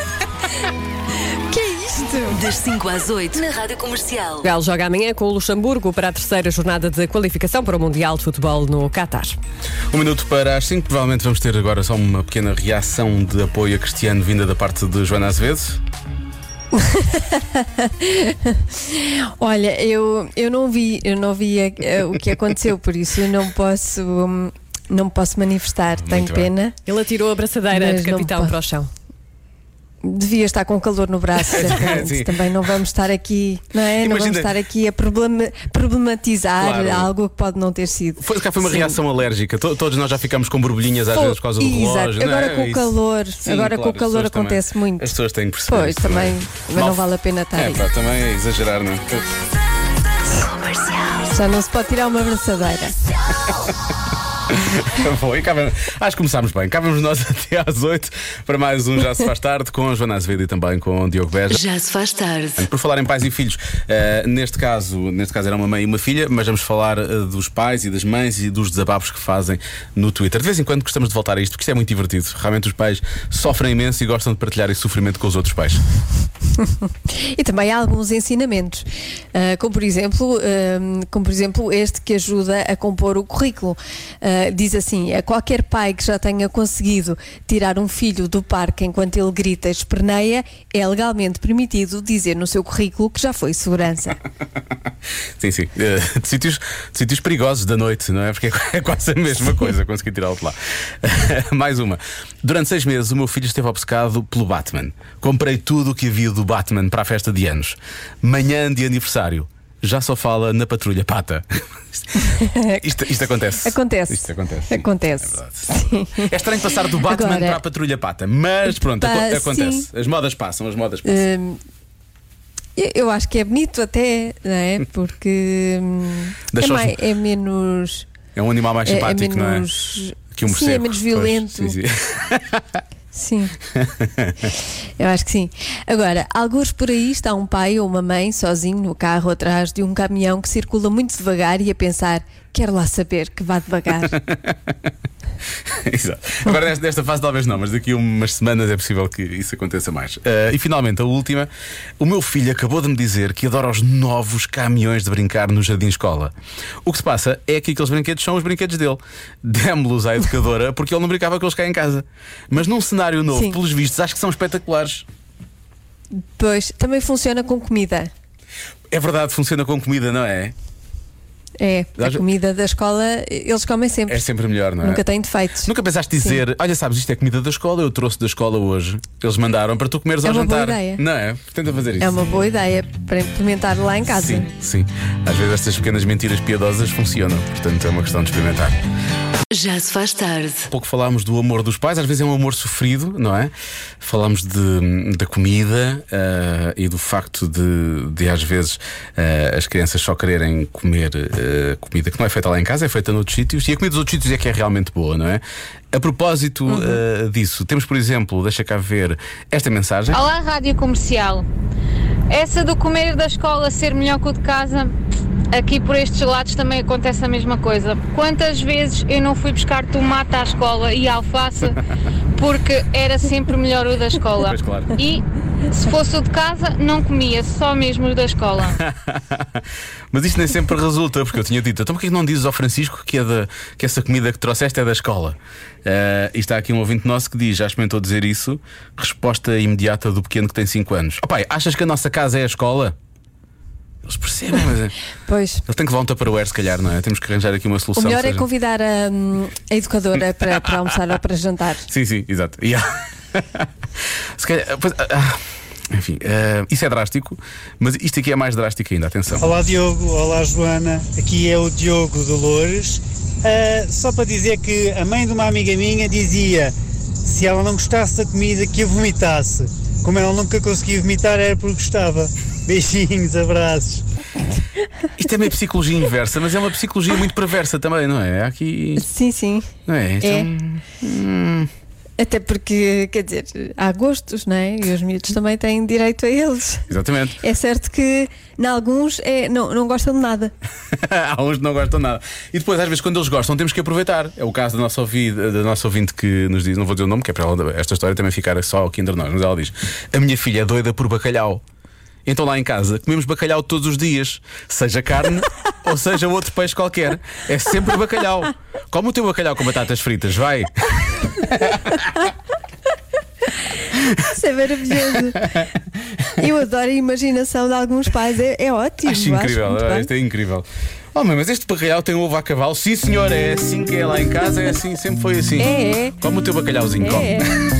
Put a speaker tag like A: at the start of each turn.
A: que é isto?
B: Das 5 às 8 na Rádio Comercial.
C: Portugal joga amanhã com o Luxemburgo para a terceira jornada de qualificação para o Mundial de Futebol no Qatar.
A: ah,
D: Um minuto para as 5. Provavelmente vamos ter agora só uma pequena reação de apoio a Cristiano vinda da parte de Joana Azevedo.
A: Olha, eu, eu não vi, eu não vi eh, eh, o que aconteceu, por isso eu não posso, hum, não posso manifestar. Tenho
D: bem.
A: pena.
C: Ele atirou a braçadeira
A: Mas
C: de capitão
A: não pa-
C: para o chão.
A: Devia estar com calor no braço, certamente.
D: Sim.
A: Também não vamos estar aqui, não é? Não
D: Imagina-
A: vamos estar aqui a problema- problematizar
D: Claro.
A: algo que pode não ter sido.
D: Foi, se calhar foi uma
A: Sim.
D: reação alérgica. To- Todos nós já ficamos com borbulhinhas às
A: Pô,
D: vezes por causa do
A: exato.
D: relógio. não
A: Agora
D: é?
A: com o
D: Isso.
A: calor,
D: Sim,
A: agora
D: claro,
A: com o
D: as
A: calor
D: pessoas também-
A: acontece muito.
D: As pessoas têm que perceber.
A: Pois,
D: isso,
A: também,
D: não é?
A: mas não vale a pena estar
D: É,
A: aí.
D: pá, também é exagerar, não é?
A: Já não se pode tirar uma abraçadeira.
D: Bom, e cá vamos- Acho que começámos bem. Cá vamos nós até às 8 para mais um Já Se Faz Tarde com a Joana Azevedo e também com o Diogo Beja.
B: Já se faz tarde.
D: Por falar em pais e filhos, eh, neste caso, neste caso era uma mãe e uma filha, mas vamos falar eh, dos pais e das mães e dos desabafos que fazem no Twitter. De vez em quando gostamos de voltar a isto, porque isto é muito divertido. Realmente os pais sofrem imenso e gostam de partilhar esse sofrimento com os outros pais.
A: E também há alguns ensinamentos, ah, como, por exemplo, ahm, como por exemplo este que ajuda a compor o currículo. Ah, diz assim: a qualquer pai que já tenha conseguido tirar um filho do parque enquanto ele grita e esperneia, é legalmente permitido dizer no seu currículo que já foi segurança.
D: Sim, sim. Eh, De sítios, de sítios perigosos da noite, não é? Porque é quase a mesma coisa, consegui tirá-lo de lá. Mais uma. Durante seis meses, o meu filho esteve obcecado pelo Batman. Comprei tudo o que havia do Batman para a festa de anos. Manhã de aniversário. Já só fala na patrulha pata. Isto, isto acontece.
A: Acontece.
D: Isto acontece. sim.
A: Acontece.
D: É verdade. É, estranho passar do Batman
A: Agora-
D: para a patrulha pata, mas pronto, aco-
A: Pá, sim. Eh,
D: acontece. As modas passam, as modas passam.
A: Ahm, Hum, eu- eu acho que é bonito até, não é? Porque hum, é,
D: Deixou-se-
A: mai- é menos.
D: É um animal mais
A: é- é
D: simpático,
A: menos-
D: não é? Que um
A: Sim, é
D: morcego.
A: menos
D: Pois,
A: violento.
D: sim, sim.
A: Sim. Eu acho que sim. Agora, alguns por aí está um pai ou uma mãe sozinho no carro atrás de um caminhão que circula muito devagar e a pensar: quero lá saber que vá devagar.
D: Exato. Agora, nesta, nesta fase, talvez não, mas daqui a umas semanas é possível que isso aconteça mais. Ah, e finalmente, a última. O meu filho acabou de me dizer que adora os novos caminhões de brincar no jardim escola. O que se passa é que aqueles brinquedos são os brinquedos dele. Demos-los à educadora porque ele não brincava com eles cá em casa. Mas num cenário novo,
A: Sim.
D: pelos vistos, acho que são espetaculares.
A: Pois, também funciona com comida.
D: É verdade, funciona com comida, não é?
A: É, a
D: Nós-
A: comida da escola eles comem sempre.
D: É sempre melhor, não é?
A: Nunca têm defeitos.
D: Nunca pensaste dizer, olha, sabes, isto é comida da escola, eu trouxe da escola hoje. Eles mandaram para tu comeres
A: É
D: ao
A: uma boa
D: jantar.
A: ideia.
D: Não é? Tenta fazer isso.
A: É uma boa ideia para implementar lá em casa.
D: Sim, sim. Às vezes estas pequenas mentiras piadosas funcionam, portanto é uma questão de experimentar.
B: Já se faz tarde.
D: Há pouco falámos do amor dos pais, às vezes é um amor sofrido, não é? Falámos de, da comida ah, e do facto de, de às vezes ah, as crianças só quererem comer ah, comida que não é feita lá em casa, é feita noutros sítios e a comida dos outros sítios é que é realmente boa, não é? A propósito ah, disso, temos por exemplo, deixa cá ver esta mensagem.
E: Olá, Rádio Comercial. Essa do comer da escola ser melhor que o de casa, aqui por estes lados também acontece a mesma coisa. Quantas vezes eu não fui buscar tomate à escola e alface porque era sempre melhor o da escola.
D: Pois, claro.
E: E se fosse o de casa, não comia, só mesmo o da escola.
D: Mas isto nem sempre resulta, porque eu tinha dito, então porquê que não dizes ao Francisco que, é da, que essa comida que trouxeste é da escola? Eh, e está aqui um ouvinte nosso que diz: já experimentou dizer isso? Resposta imediata do pequeno que tem 5 anos: Ó pai, achas que a nossa casa é a escola? Eles percebem, mas é-
A: Pois.
D: ele tem que levar um tupperware, se calhar, não é? Temos que arranjar aqui uma
A: O
D: solução.
A: melhor é
D: seja-
A: convidar a, hum, a educadora para, para almoçar ou para jantar.
D: Sim, sim, exato. E há- se calhar, pois, ah, ah, enfim, eh, isso é drástico, mas isto aqui é mais drástico ainda, atenção.
F: Olá Diogo, olá Joana, aqui é o Diogo Dolores. Ah, só para dizer que a mãe de uma amiga minha dizia se ela não gostasse da comida que eu vomitasse. Como ela nunca conseguia vomitar era porque gostava. Beijinhos, abraços.
D: Isto é meio psicologia inversa, mas é uma psicologia muito perversa também, não é? Há Aqui.
A: Sim, sim.
D: Não é? Isto é
A: É. Hum.
D: um-
A: Até porque, quer dizer, há gostos, não é? E os miúdos também têm direito a eles.
D: Exatamente.
A: É certo que, em alguns, é, não, não gostam de nada.
D: Há uns que não gostam nada. E depois, às vezes, quando eles gostam, temos que aproveitar. É o caso da nossa, ouvi- da nossa ouvinte que nos diz, não vou dizer o nome, que é para ela esta história também ficar só aqui entre nós, mas ela diz: A minha filha é doida por bacalhau. Então lá em casa comemos bacalhau todos os dias, seja carne ou seja outro peixe qualquer. É sempre bacalhau. Come o teu bacalhau com batatas fritas, vai.
A: Isso é maravilhoso. Eu adoro a imaginação de alguns pais, é, é ótimo.
D: Acho incrível,
A: muito bem.
D: isto é incrível. Homem, mas este bacalhau tem ovo a cavalo? Sim, senhor, é assim que é lá em casa, é assim, sempre foi assim.
A: É, é.
D: Como o teu bacalhauzinho, come.
A: É.